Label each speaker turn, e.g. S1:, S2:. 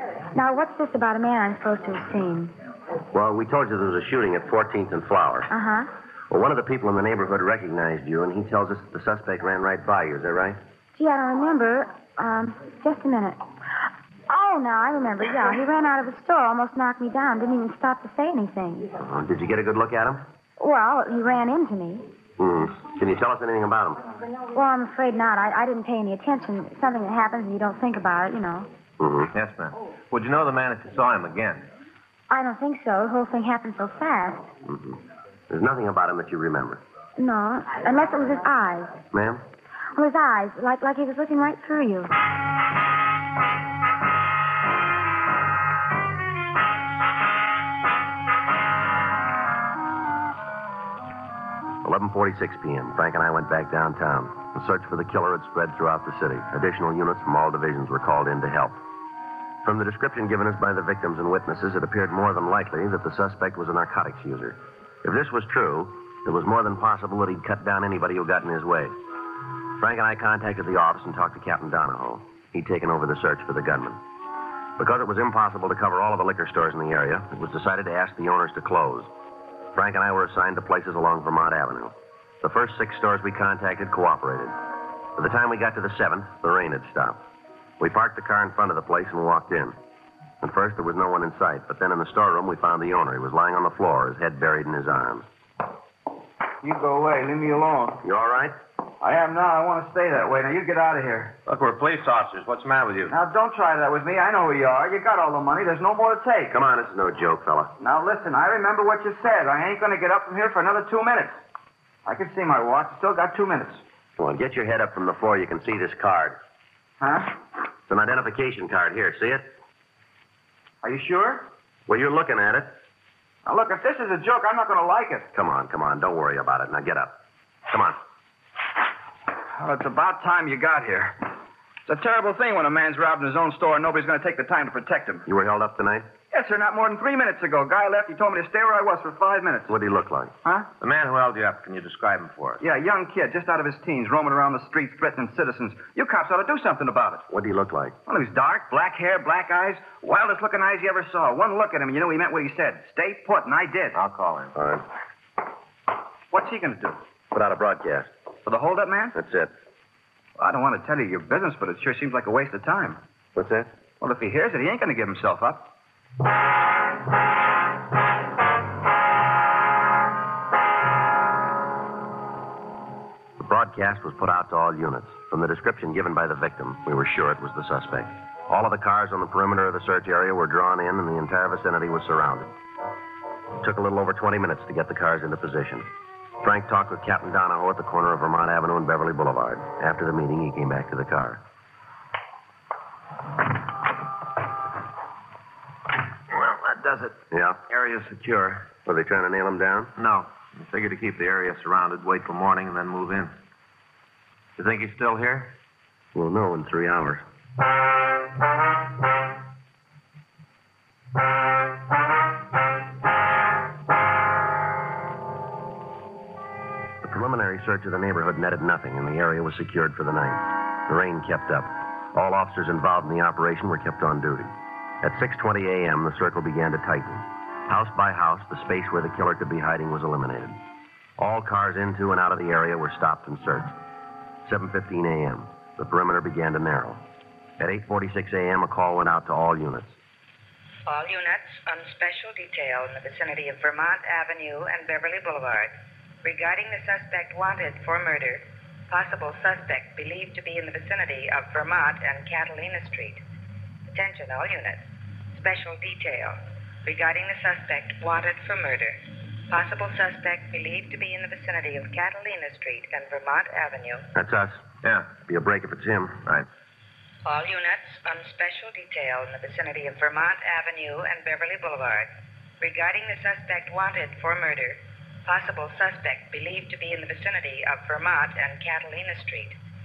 S1: Now, what's this about a man I'm supposed to have seen?
S2: Well, we told you there was a shooting at 14th and Flower.
S1: Uh huh.
S2: Well, one of the people in the neighborhood recognized you, and he tells us that the suspect ran right by you. Is that right?
S1: Gee, I don't remember. Um, just a minute. Oh, now I remember. Yeah, he ran out of the store, almost knocked me down, didn't even stop to say anything.
S2: Uh, did you get a good look at him?
S1: Well, he ran into me.
S2: Hmm. Can you tell us anything about him?
S1: Well, I'm afraid not. I, I didn't pay any attention. It's Something that happens and you don't think about it, you know.
S2: Mm-hmm.
S3: Yes, ma'am. Would you know the man if you saw him again?
S1: I don't think so. The whole thing happened so fast.
S2: Mm-hmm. There's nothing about him that you remember,
S1: No, unless it was his eyes.
S2: ma'am.
S1: Well, his eyes, like like he was looking right through you.
S2: Eleven forty-six p.m. Frank and I went back downtown. The search for the killer had spread throughout the city. Additional units from all divisions were called in to help. From the description given us by the victims and witnesses, it appeared more than likely that the suspect was a narcotics user. If this was true, it was more than possible that he'd cut down anybody who got in his way. Frank and I contacted the office and talked to Captain Donahoe. He'd taken over the search for the gunman. Because it was impossible to cover all of the liquor stores in the area, it was decided to ask the owners to close. Frank and I were assigned to places along Vermont Avenue. The first six stores we contacted cooperated. By the time we got to the seventh, the rain had stopped. We parked the car in front of the place and walked in. At first, there was no one in sight, but then in the storeroom, we found the owner. He was lying on the floor, his head buried in his arms.
S4: You go away. Leave me alone.
S2: You all right?
S4: I am not. I want to stay that way. Now, you get out of here.
S3: Look, we're police officers. What's the matter with you?
S4: Now, don't try that with me. I know who you are. You got all the money. There's no more to take.
S2: Come on, this is no joke, fella.
S4: Now, listen, I remember what you said. I ain't going to get up from here for another two minutes. I can see my watch. Still got two minutes.
S2: Well, get your head up from the floor. You can see this card.
S4: Huh?
S2: It's an identification card here. See it?
S4: Are you sure?
S2: Well, you're looking at it.
S4: Now, look, if this is a joke, I'm not going to like it.
S2: Come on, come on. Don't worry about it. Now get up. Come on.
S4: Well, it's about time you got here. It's a terrible thing when a man's robbed in his own store and nobody's going to take the time to protect him.
S2: You were held up tonight?
S4: Yes, sir, not more than three minutes ago. Guy left. He told me to stay where I was for five minutes.
S2: What'd he look like?
S4: Huh?
S3: The man who held you up, can you describe him for us?
S4: Yeah, a young kid, just out of his teens, roaming around the streets threatening citizens. You cops ought to do something about it.
S2: What'd he look like?
S4: Well, he was dark, black hair, black eyes, wildest looking eyes you ever saw. One look at him, and you knew he meant what he said. Stay put, and I did.
S3: I'll call him.
S2: All right.
S4: What's he going to do?
S2: Put out a broadcast.
S4: For the holdup, man?
S2: That's it.
S4: I don't want to tell you your business, but it sure seems like a waste of time.
S2: What's that?
S4: Well, if he hears it, he ain't going to give himself up.
S2: The broadcast was put out to all units. From the description given by the victim, we were sure it was the suspect. All of the cars on the perimeter of the search area were drawn in, and the entire vicinity was surrounded. It took a little over 20 minutes to get the cars into position. Frank talked with Captain Donahoe at the corner of Vermont Avenue and Beverly Boulevard. After the meeting, he came back to the car.
S3: Well, that does it.
S2: Yeah?
S3: Area secure.
S2: Were they trying to nail him down?
S3: No. I figure to keep the area surrounded, wait till morning, and then move in. You think he's still here?
S2: We'll know in three hours. The preliminary search of the neighborhood netted nothing, and the area was secured for the night. The rain kept up. All officers involved in the operation were kept on duty. At 6:20 a.m., the circle began to tighten. House by house, the space where the killer could be hiding was eliminated. All cars into and out of the area were stopped and searched. 7:15 a.m. The perimeter began to narrow. At 8:46 a.m., a call went out to all units.
S5: All units on special detail in the vicinity of Vermont Avenue and Beverly Boulevard regarding the suspect wanted for murder. Possible suspect believed to be in the vicinity of Vermont and Catalina Street. Attention, all units. Special detail regarding the suspect wanted for murder. Possible suspect believed to be in the vicinity of Catalina Street and Vermont Avenue.
S2: That's us. Yeah. Be a break if it's him. Right.
S5: All units on special detail in the vicinity of Vermont Avenue and Beverly Boulevard regarding the suspect wanted for murder. Possible suspect believed to be in the vicinity of Vermont and Catalina Street.